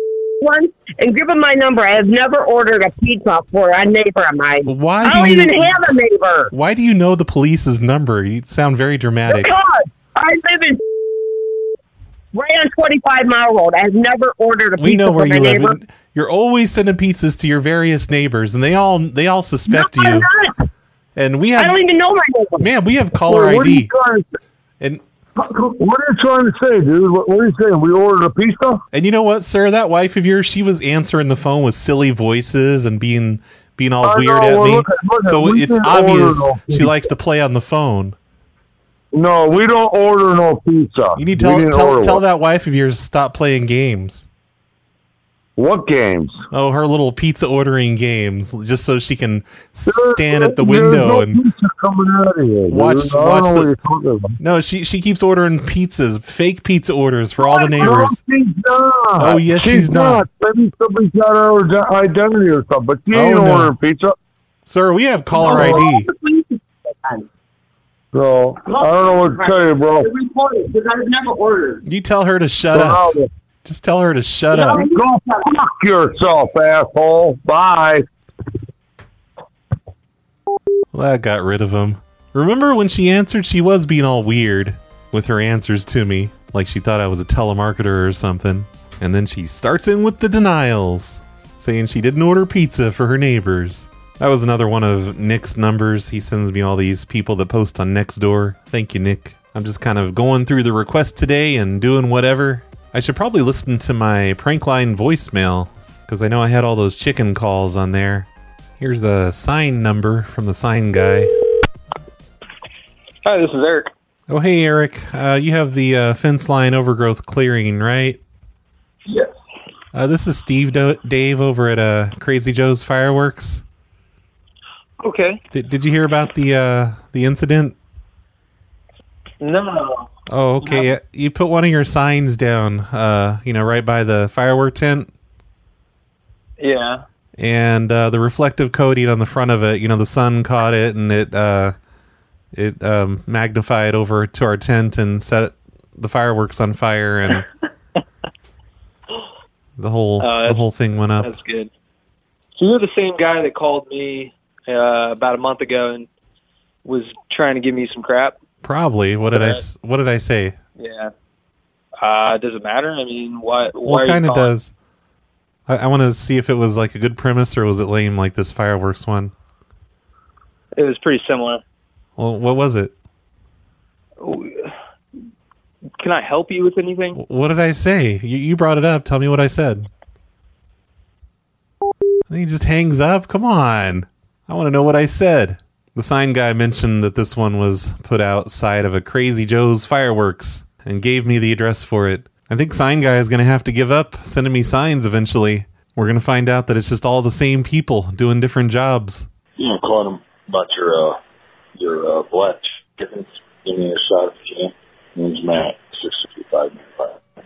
one, and give them my number. I have never ordered a pizza for a neighbor of mine. Why I do don't you, even have a neighbor. Why do you know the police's number? You sound very dramatic. Because I live in right on Twenty Five Mile Road. I have never ordered a pizza We know where for my you live. neighbor. and You're always sending pizzas to your various neighbors, and they all they all suspect No, I'm you. not. And we I have, don't even know my neighbor. man, we have caller What are you ID. trying to, And what are you trying to say, dude? What, what are you saying? We ordered a pizza? and you know what, sir? That wife of yours, she was answering the phone with silly voices and being being all I weird know, at well, me. look at- look at- so we it's didn't obvious order no she likes to play on the phone. No, we don't order no pizza. You need We to tell didn't tell, order tell one. that wife of yours to stop playing games. What games? Oh, her little pizza ordering games, just so she can stand at the window There's no and pizza coming out of here, dude. I Watch- don't watch know the- what you're talking about. No, she she keeps ordering pizzas, fake pizza orders for all the No, neighbors. she's not. Oh, yes, she's not. Maybe somebody's got her ide- identity or something, but she Oh, ain't no. ordering pizza. Sir, we have caller ID. So I don't know what to tell you, bro. Because I've never ordered. You tell her to shut up. Just tell her to shut up. Go fuck yourself, asshole. Bye. Well, that got rid of him. Remember when she answered, she was being all weird with her answers to me, like she thought I was a telemarketer or something. And then she starts in with the denials, saying she didn't order pizza for her neighbors. That was another one of Nick's numbers. He sends me all these people that post on Nextdoor. Thank you, Nick. I'm just kind of going through the requests today and doing whatever. I should probably listen to my prank line voicemail because I know I had all those chicken calls on there. Here's a sign number from the sign guy. Hi, this is Eric. Oh, hey, Eric. Uh, you have the uh, fence line overgrowth clearing, right? Yes. Uh, this is Steve Do- Dave over at uh, Crazy Joe's Fireworks. Okay. Did did you hear about the uh, the incident? No. Oh, okay. Uh, You put one of your signs down, uh, you know, right by the firework tent, Yeah. and uh, the reflective coating on the front of it. You know, the sun caught it, and it uh, it um, magnified over to our tent and set the fireworks on fire. And The whole Uh, the that's- whole thing went up. That's good. So you're the same guy that called me uh, about a month ago and was trying to give me some crap. Probably. What did I s What did I say? Yeah. Uh, does it matter? I mean, why? why Well, are it you kind of calling? does. I, I want to see if it was like a good premise or was it lame like this fireworks one. It was pretty similar. Well, what was it? Can I help you with anything? What did I say? You, you brought it up. Tell me what I said. And he just hangs up. Come on. I want to know what I said. The sign guy mentioned that this one was put outside of a Crazy Joe's fireworks and gave me the address for it. I think sign guy is going to have to give up sending me signs eventually. We're going to find out that it's just all the same people doing different jobs. You know, calling them about your uh, your uh, black chickens. Give me a shot if you can. Name's Matt, six sixty five.